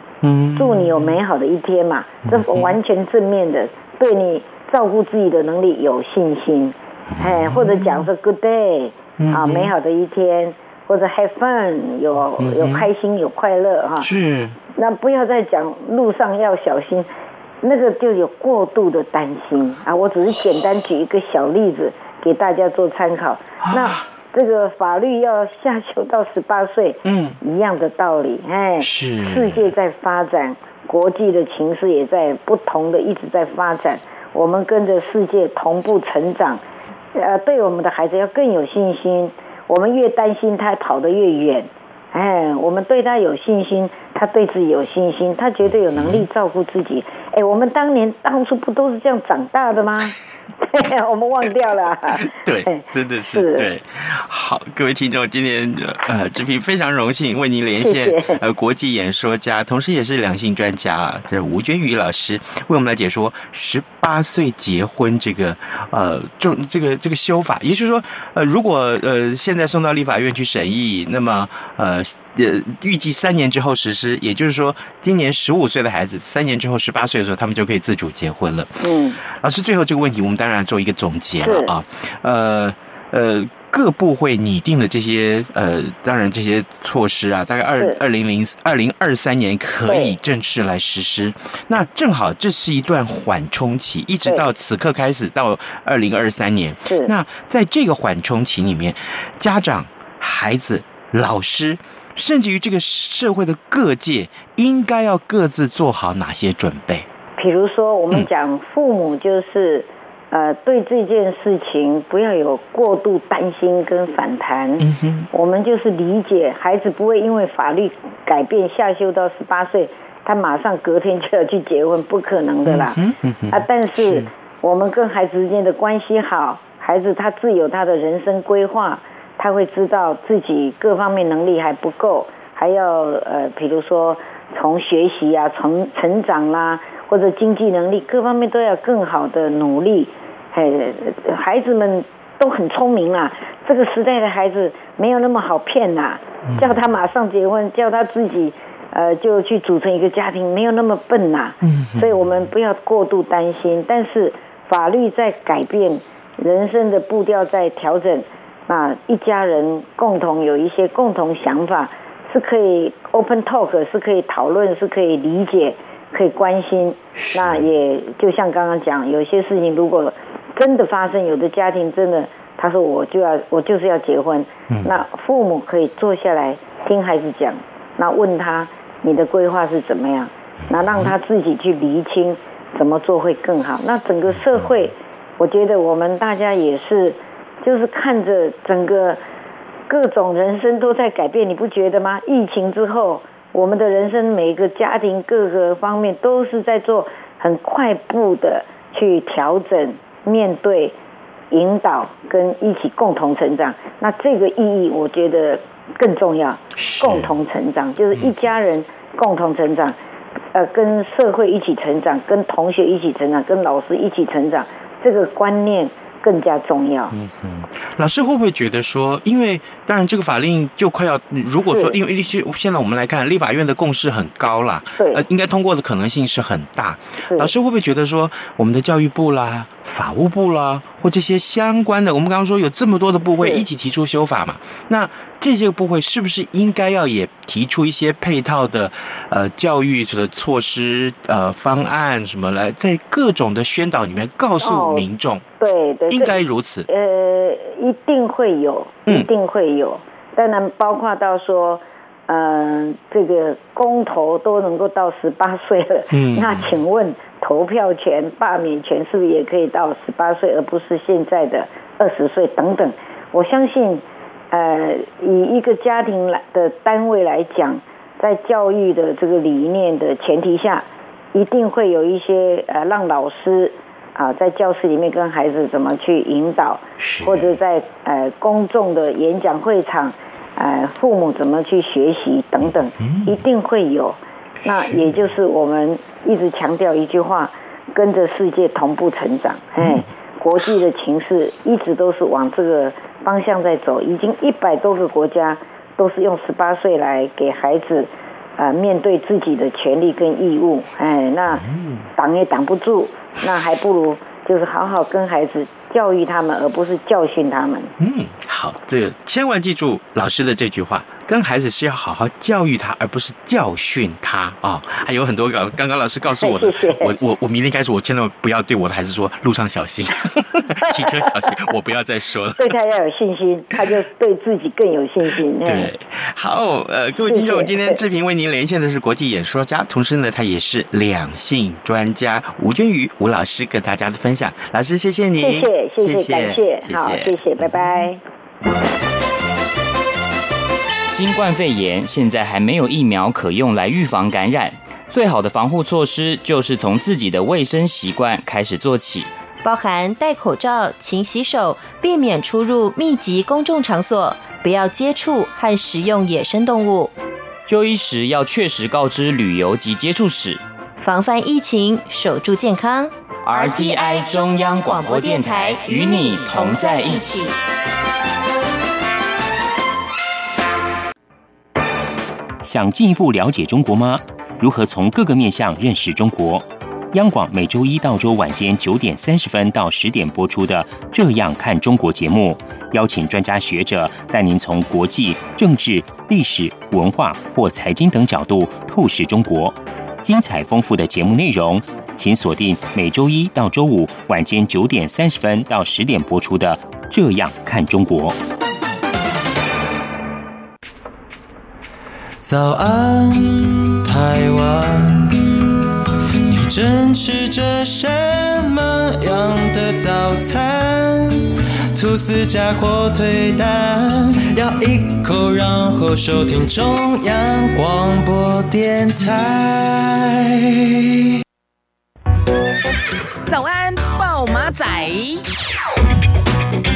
嗯。祝你有美好的一天嘛，这完全正面的，对你照顾自己的能力有信心。哎，或者讲说 Good day。啊，美好的一天，或者 have fun，有有开心有快乐哈。是。那不要再讲路上要小心，那个就有过度的担心啊。我只是简单举一个小例子给大家做参考。那这个法律要下修到十八岁，嗯，一样的道理。哎，是。世界在发展，国际的情势也在不同的一直在发展，我们跟着世界同步成长。呃，对我们的孩子要更有信心。我们越担心他跑得越远，哎，我们对他有信心，他对自己有信心，他绝对有能力照顾自己。哎，我们当年当初不都是这样长大的吗？我们忘掉了。对，真的是，是对。好，各位听众，今天呃，志平非常荣幸为您连线呃国际演说家，同时也是两性专家，这是吴娟瑜老师为我们来解说十八岁结婚这个呃重这个这个修法，也就是说呃如果呃现在送到立法院去审议，那么呃呃预计三年之后实施，也就是说今年十五岁的孩子三年之后十八岁的时候，他们就可以自主结婚了。嗯，老师最后这个问题我们。当然做一个总结了啊，呃呃，各部会拟定的这些呃，当然这些措施啊，大概二二零零二零二三年可以正式来实施。那正好这是一段缓冲期，一直到此刻开始到二零二三年。那在这个缓冲期里面，家长、孩子、老师，甚至于这个社会的各界，应该要各自做好哪些准备？比如说，我们讲父母就是。嗯呃，对这件事情不要有过度担心跟反弹。嗯哼，我们就是理解孩子不会因为法律改变下修到十八岁，他马上隔天就要去结婚，不可能的啦。嗯哼，啊，但是我们跟孩子之间的关系好，孩子他自有他的人生规划，他会知道自己各方面能力还不够，还要呃，比如说从学习啊，从成长啦、啊。或者经济能力各方面都要更好的努力，嘿，孩子们都很聪明啊。这个时代的孩子没有那么好骗呐，叫他马上结婚，叫他自己呃就去组成一个家庭，没有那么笨呐。所以我们不要过度担心。但是法律在改变，人生的步调在调整，那一家人共同有一些共同想法，是可以 open talk，是可以讨论，是可以理解，可以关心。那也就像刚刚讲，有些事情如果真的发生，有的家庭真的他说我就要我就是要结婚，嗯、那父母可以坐下来听孩子讲，那问他你的规划是怎么样，那让他自己去厘清怎么做会更好。那整个社会，我觉得我们大家也是。就是看着整个各种人生都在改变，你不觉得吗？疫情之后，我们的人生每一个家庭各个方面都是在做很快步的去调整、面对、引导跟一起共同成长。那这个意义我觉得更重要，共同成长就是一家人共同成长，呃，跟社会一起成长，跟同学一起成长，跟老师一起成长，这个观念。更加重要。嗯嗯，老师会不会觉得说，因为当然这个法令就快要，如果说因为现在我们来看，立法院的共识很高啦，对，呃，应该通过的可能性是很大。老师会不会觉得说，我们的教育部啦、法务部啦，或这些相关的，我们刚刚说有这么多的部会一起提出修法嘛？那这些部会是不是应该要也提出一些配套的呃教育的措施呃方案什么来，在各种的宣导里面告诉民众？哦对对，应该如此。呃，一定会有，一定会有。当然，包括到说，嗯、呃，这个公投都能够到十八岁了。嗯，那请问投票权、罢免权是不是也可以到十八岁，而不是现在的二十岁等等？我相信，呃，以一个家庭来的单位来讲，在教育的这个理念的前提下，一定会有一些呃，让老师。啊，在教室里面跟孩子怎么去引导，或者在呃公众的演讲会场，呃父母怎么去学习等等，一定会有。那也就是我们一直强调一句话：跟着世界同步成长。哎，国际的情势一直都是往这个方向在走，已经一百多个国家都是用十八岁来给孩子。啊、呃，面对自己的权利跟义务，哎，那挡也挡不住，那还不如就是好好跟孩子教育他们，而不是教训他们。嗯，好，这个千万记住老师的这句话。跟孩子是要好好教育他，而不是教训他啊、哦！还有很多刚刚刚老师告诉我的，谢谢我我我明天开始，我千万不要对我的孩子说路上小心，骑车小心，我不要再说了。对他要有信心，他就对自己更有信心。对，好，呃，各位听众，今天志平为您连线的是国际演说家，同时呢，他也是两性专家吴娟瑜吴老师跟大家的分享。老师，谢谢你，谢谢，谢谢，感谢，好，谢谢，拜拜。新冠肺炎现在还没有疫苗可用来预防感染，最好的防护措施就是从自己的卫生习惯开始做起，包含戴口罩、勤洗手、避免出入密集公众场所、不要接触和食用野生动物。就医时要确实告知旅游及接触史，防范疫情，守住健康。RTI 中央广播电台与你同在一起。想进一步了解中国吗？如何从各个面向认识中国？央广每周一到周晚间九点三十分到十点播出的《这样看中国》节目，邀请专家学者带您从国际、政治、历史、文化或财经等角度透视中国。精彩丰富的节目内容，请锁定每周一到周五晚间九点三十分到十点播出的《这样看中国》。早安，台湾，你正吃着什么样的早餐？吐司加火腿蛋，咬一口，然后收听中央广播电台。早安，报马仔。